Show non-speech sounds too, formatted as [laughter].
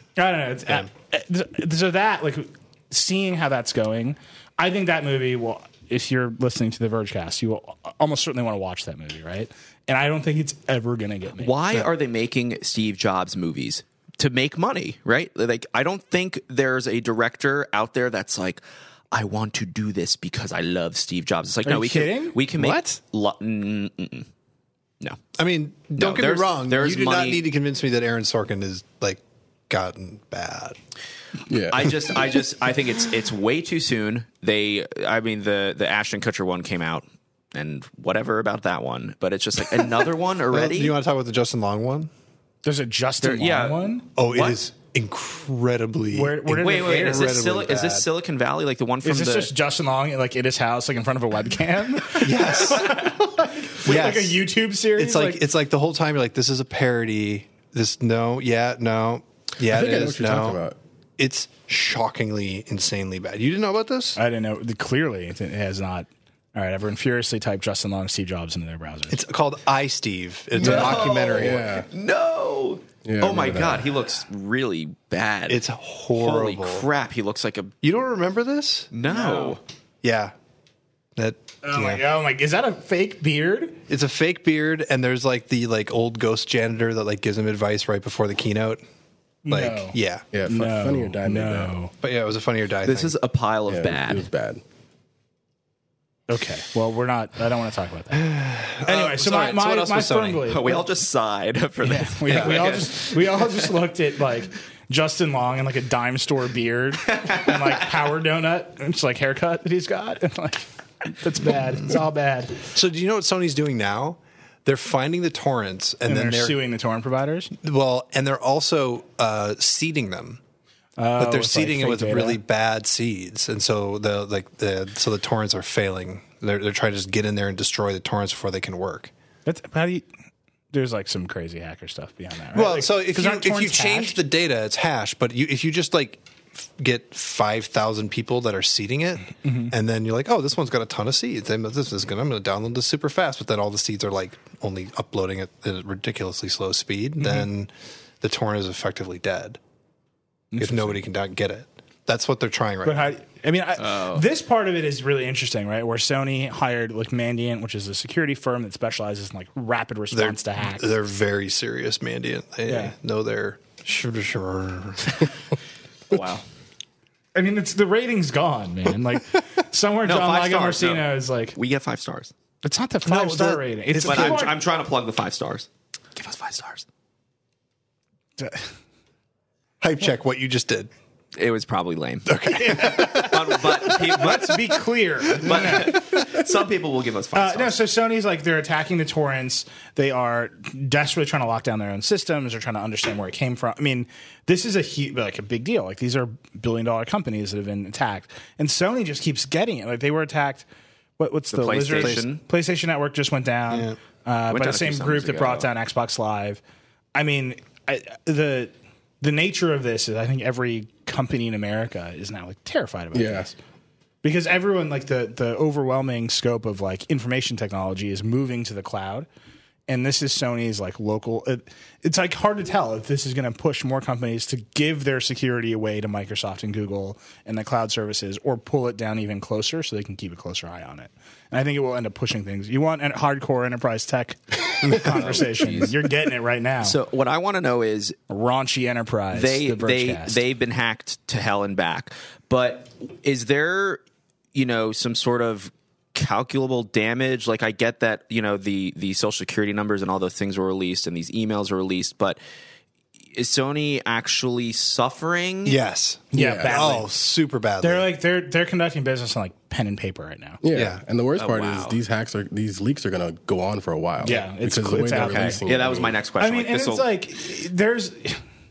I don't know. It's, uh, uh, so that, like, seeing how that's going, I think that movie will. If you're listening to the Verge cast, you will almost certainly want to watch that movie, right? And I don't think it's ever going to get me. Why are they making Steve Jobs movies? To make money, right? Like, I don't think there's a director out there that's like, I want to do this because I love Steve Jobs. It's like, no, you we kidding? can we can make What? lo- mm, mm, mm. no. I mean, don't get there's- me wrong. there's You do not money- need to convince me that Aaron Sorkin is like gotten bad. Yeah. I just, I just, I think it's it's way too soon. They, I mean, the the Ashton Kutcher one came out, and whatever about that one, but it's just [laughs] like another one Well, already. you want to talk about the Justin Long one? There's a Justin There- yeah. Long one. Oh, What? it is. incredibly. Where- where did Wait, wait, is this, incredibly Sili- is bad. this Silicon Valley, like the one from Is this the? just Justin Long like in his house, like in front of a webcam, [laughs] yes, yes. like a YouTube series? It's like, it's like the whole time you're like, this is a parody. This no, yeah, no, yeah, I think it I know is, what you're no. talking about. It's shockingly, insanely bad. You didn't know about this? I didn't know. the- Clearly, it has not. All right, everyone furiously typed Justin Long, Steve Jobs into their browsers. It's called I Steve. It's a mockumentary. Yeah. no. Yeah, I oh my remember god, that. he looks really bad. It's holy horrible. crap. He looks like a You don't remember this? no. Yeah. That oh my yeah. god! Oh my, is that a fake beard? It's a fake beard, and there's like the like old ghost janitor that like gives him advice right before the keynote. Like, No. yeah, Yeah. F- No, funny or die. made that. no. But yeah, it was a funny or die. This is a pile of Yeah, bad. [laughs] It was bad. Okay. Well, we're not. I don't want to talk about that. Anyway, so Uh, sorry, my, so my, what else my was Oh, firm Sony? belief. we all just sighed [laughs] [laughs] for Yeah, this. we, we all Okay. just we all just looked at like Justin Long and like a dime store beard and [laughs] like power donut and just like haircut that he's got [laughs] and like that's bad. It's all bad. so. Do you know what Sony's doing now? They're finding the torrents, and, And then they're, they're, suing the torrent providers. well, and they're also uh, seeding them. but they're Oh, Uh, with, like, seeding fake it with data? really bad seeds, and so the like the so the torrents are failing. They're they're trying to just get in there and destroy the torrents before they can work. That's how do you, there's like some crazy hacker stuff beyond that. Right? Well, Like, so if 'cause you aren't if torrents you change hashed? the data, it's hash. But you if you just like f- get five thousand people that are seeding it, Mm-hmm. and then you're like, oh, this one's got a ton of seeds. Then This is gonna I'm gonna download this super fast. But then all the seeds are like only uploading at at a ridiculously slow speed. Mm-hmm. Then the torrent is effectively dead if nobody can down- get it. That's what they're trying right But now. how, I mean, I, Oh. this part of it is really interesting, right? Where Sony hired like Mandiant, which is a security firm that specializes in like rapid response to hacks. They're very serious, Mandiant. They Yeah. know they're sure, sure. Oh, wow. I mean, it's the rating's gone, man. Like [laughs] somewhere, John five Lago stars, no. Marcino is like, We get five stars. it's not the five star that- rating. It's, But people I'm, are- I'm trying to plug the five stars. Give us five stars. [laughs] Hype check what you just did. It was probably lame. Okay. [laughs] but, but, pe- but, to [laughs] be clear. but [laughs] some people will give us Uh, five no, stars. so Sony's like they're attacking the torrents. They are desperately trying to lock down their own systems. They're trying to understand where it came from. I mean, this is a huge, like a big deal. Like these are billion dollar companies that have been attacked, and Sony just keeps getting it. Like they were attacked. What, what's the, Lizard- PlayStation. PlayStation Network just went down uh, by down a the few same group summers that brought ago. down Xbox Live. I mean, I, the the nature of this is I think every company in America is now like terrified about Yeah. this because everyone like the the overwhelming scope of like information technology is moving to the cloud and this is sony's like local it, it's like hard to tell if this is going to push more companies to give their security away to microsoft and google and the cloud services or pull it down even closer so they can keep a closer eye on it and i think it will end up pushing things you want a hardcore enterprise tech [laughs] conversation you're getting it right now So what I want to know is raunchy enterprise they the they Vergecast. they've been hacked to hell and back. But is there you know some sort of calculable damage? Like I get that you know the the social security numbers and all those things were released and these emails were released, but is Sony actually suffering? Yes. yeah, badly. Oh, super badly. they're like they're they're conducting business on like pen and paper right now Yeah. Yeah. And the worst part wow. is these hacks are these leaks are gonna go on for a while. Yeah, it's because cl- the way it's they're out there. releasing Yeah, it, that was my next question. I mean, Like, and it's this'll- like there's